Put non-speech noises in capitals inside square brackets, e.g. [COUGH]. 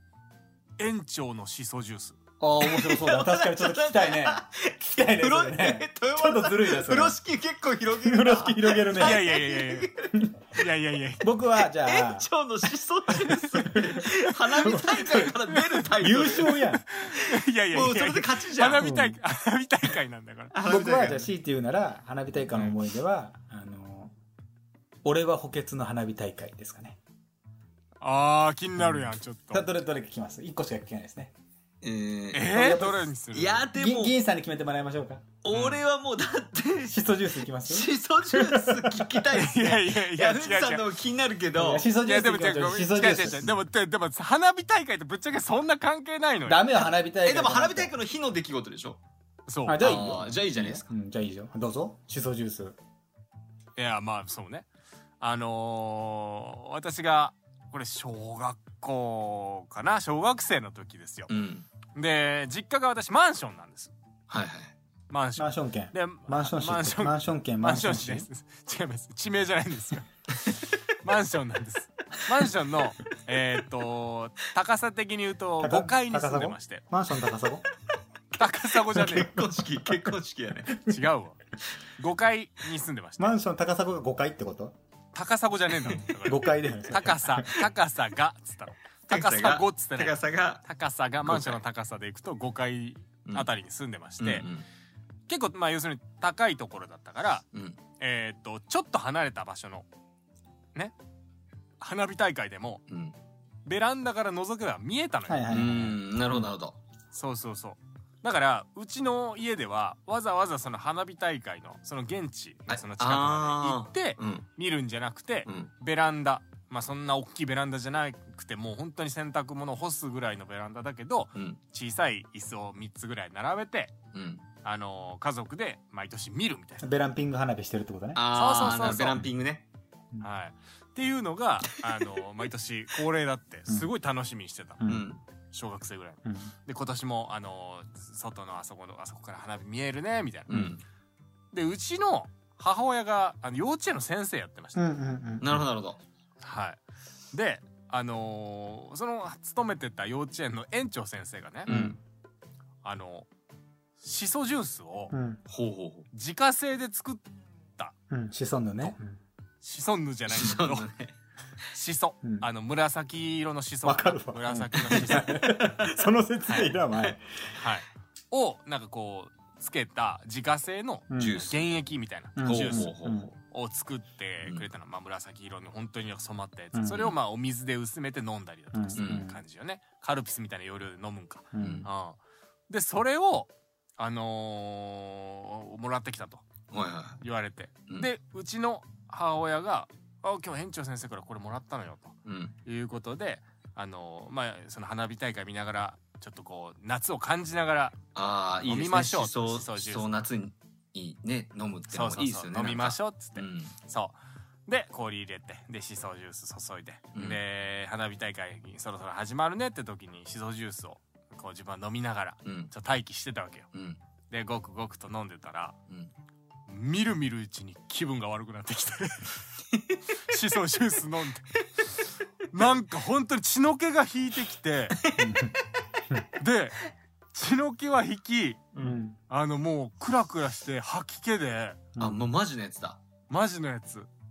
園長のシソジュースああ面白そうだ [LAUGHS] 確かにちょっと聞きたいね聞きたいねそ風呂、れえねー、豊ちょ本っとずるいです風呂敷結構広げる風な。呂敷広げるいねやいやいやいやいやいやいやいや僕はじゃ園あ長の思想中 [LAUGHS] 枢花火大会から出るタイトル優勝やんいやいやいやもうそれで勝ちじゃん花火大会花火大会なんだから僕はじゃあし C って言うなら花火大会の思い出は、あの俺は補欠の花火大会ですかねあー気になるやんちょっとさあどれどれ聞きます1個しか聞けないですねえーえー、どれにするいやでぎも議員さんに決めてもらいましょうか俺はもうだってシしソジュースいきますしそジュース聞きたいですいやねいやいいやや違うふんさん違のうも気になるけいどやシソいジューやスでいもき違まうしょうシ違ソうジュー違う違うスでもででも花火大会とぶっちゃけそんな関係ないのよダメよ花火大会えでも花火大会の日の出来事でしょそうあじゃあいいよあーじゃあいいじゃないですかうんじゃあいいよどうぞシソジュースいやまあそうねあのー、私がこれ小学校かな小学生の時ですようんで実家が私マンションなんですはいはいマンショマンンション券でマンションマンシ市ョンマンション券マンション市マでンす違います地名じゃないん [LAUGHS] ですよマンションなんですマンションのえっ、と高さ的に言うと高5階に住んでましてマンション高砂高砂じゃね結婚式結婚式やねえ違うわ5階に住んでましたマンション高砂が5階ってこと高砂じゃねえんだもんだから ?5 階だよね高さ高さがっつったの高さがっつった高ねさが高さがマンションの高さでいくと5階あたりに住んでまして、うん結構まあ要するに高いところだったからうんうんえーっとちょっと離れた場所のね花火大会でもうんベランダから覗けば見えたのよ、はいはういんなるほどなるほどそうそうそうだからうちの家ではわざわざその花火大会のその現地あのその近くまで行ってうん見るんじゃなくてうんベランダまあそんな大きいベランダじゃなくてもう本当に洗濯物干すぐらいのベランダだけどうん小さい椅子を3つぐらい並べてうんあのー家族で毎年見るみたいベランピング花火してるってことねああそうそうそうそうなるほどベランピングねな、はい、っていうのがあの [LAUGHS] ー毎年恒例だってすごい楽しみにしてたううんん小学生ぐらいのうんで今年もあのー外のあそこのあそこから花火見えるねみたいなうんでうちの母親があの幼稚園の先生やってました、うんうんなるほどなるほどはいであのーその勤めてた幼稚園の園長先生がね、うんあのしそジュースをうんうんほうほうほう自家製で作っうん子孫のねシソンヌじゃないん [LAUGHS] そだうけどだねしそ、うんあの紫色のしそわかるわ紫のしそ、は [LAUGHS] い、その説明いらんわいをなんかこうつけた自家製のうんジュース原液みたいなうんほうジュースほうほうほを作ってくれたの、まあ、紫色に本当に染まったやつ、うんそれをまあお水で薄めて飲んだりだとかするうん感じよね、カルピスみたいな要領で飲むんか、ううんんうん、でそれをあのーもらってきたとうはいは言われて、うんでうちの母親が「あ今日園長先生からこれもらったのよ」いうんということで、あのーまあ、その花火大会見ながらちょっとこう夏を感じながらああいいですね飲みましょうしそしそジュースそう夏にいいね飲むってのもそうそういいですそうよね飲みましょょうっつって、んそうで氷入れてでしそジュース注いで、うんで花火大会そろそろ始まるねって時にしそジュースをこう自分は飲みながらうんちょっと待機してたわけようんでごくごくと飲んでたらうんみるみるうちに気分が悪くなってきて [LAUGHS] しそジュース飲んでなんか本当に血の気が引いてきてで血の気は引きうんあのもうクラクラして吐き気であもうマジのやつだマジのやつ